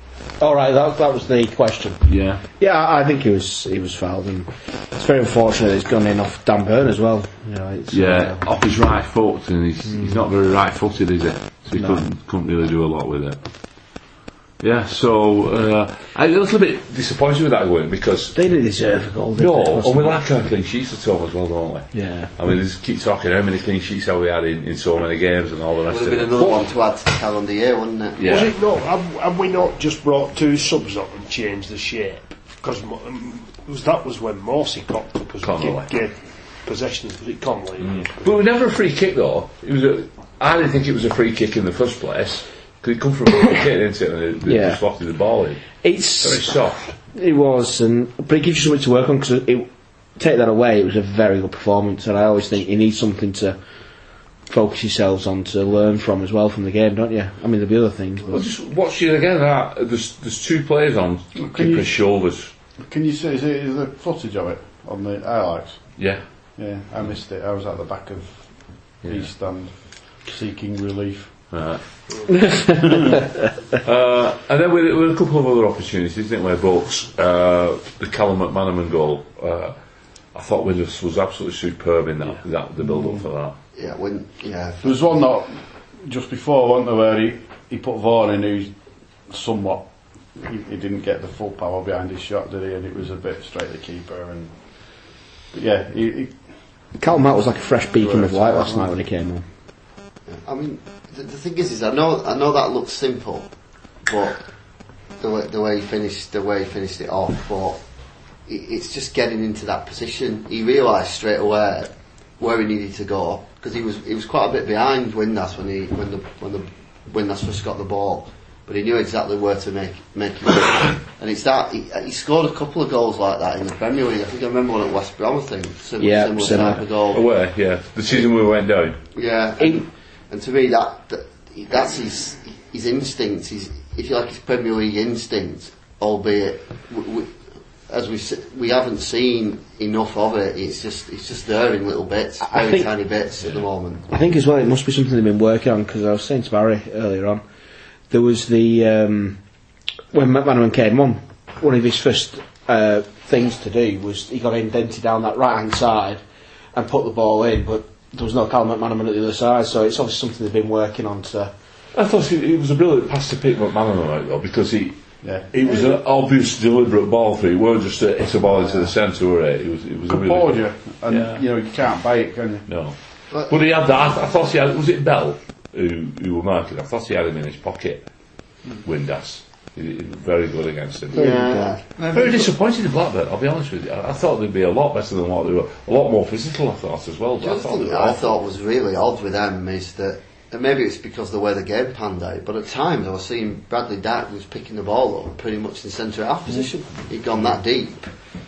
All right, that, that was the question. Yeah, Yeah, I I think he was he was fouled, and it's very unfortunate that it's gone in off Dan Burn as well. You know, it's, yeah, uh, off his right foot, and he's, he's not very right footed, is he? So he Hmm. No. couldn't, couldn't really do a lot with it. Yeah, so uh, I'm a little bit disappointed with that going because. they didn't deserve a goal. Did they? No, and we like our clean sheets at home as well, don't we? Yeah. I mean, just keep talking how many clean sheets have we had in, in so many games and all the Would rest have of been it. another one to add to the calendar year, wouldn't it? Yeah. Was it not? Have, have we not just brought two subs up and changed the shape? Because um, was, that was when Morsey got because Connolly. we gave possessions. Was it Conley? But it was never a free kick, though. It was a, I didn't think it was a free kick in the first place. Because it come from a free kick, didn't it? And they, they Yeah. just slotted the ball in. Very It's soft. it was, and but it gives you something to work on because it take that away. It was a very good performance, and I always think you need something to focus yourselves on to learn from as well from the game, don't you? I mean, there'll be other things. Well, But just watch it again. Uh, there's there's two players on you- Kipper's shoulders. Can you see is there, is there footage of it on the highlights? Yeah, Yeah, I missed it. I was at the back of the Yeah. stand seeking relief. Right. uh, and then we had, we had a couple of other opportunities, didn't we? But uh, the Callum McManaman goal, uh, I thought Windus was absolutely superb in that, that the build up for that. Yeah, when yeah, There was one that just before, wasn't there, where he, he put Vaughan in who's somewhat he, he didn't get the full power behind his shot, did he? And it was a bit straight at the keeper and but yeah, he, he, Callum Matt was like a fresh beacon of light last night when he came on. I mean, the, the thing is, is I know I know that looks simple, but the way the way he finished the way he finished it off, but it, it's just getting into that position. He realised straight away where he needed to go because he was he was quite a bit behind Windass when he when the when the Windass first got the ball, but he knew exactly where to make make it. work. and it's that he, he scored a couple of goals like that in the Premier League. I think I remember one at West Brom. I think similar, Yeah, similar, similar. type of goal. Away, yeah. The season we went down. Yeah, and, and to me that, that that's his his instinct. His if you like his Premier League instinct, albeit we, we, as we s- we haven't seen enough of it. It's just it's just there in little bits, I very think- tiny bits at the moment. I think as well it must be something they've been working on because I was saying to Barry earlier on, there was the um, when McManaman came on, one of his first uh, things to do was he got indented down that right hand side and put the ball in, but there was no Cal McManaman at the other side, so it's obviously something they've been working on to. I thought it, it was a brilliant pass to pick McManaman out though because he yeah. it was an obvious deliberate ball through. It weren't just a, it's a ball into the centre or it. It was it was a really Composure, and Yeah. you know you can't buy it, can you? no. But- But he had that. I, I thought he had. Was it Bell who who were marking? I thought he had him in his pocket. Windass. He, he was very good against him. Yeah, Very disappointed in Blackburn. I'll be honest with you. I, I thought they'd be a lot better than what they were. A lot more physical. I thought as well. But the I other thought they thing were that I awful. thought was really odd with them is that. And maybe it's because the way the game panned out, but at times I was seeing Bradley Dyke was picking the ball up pretty much in centre half position. He'd gone that deep.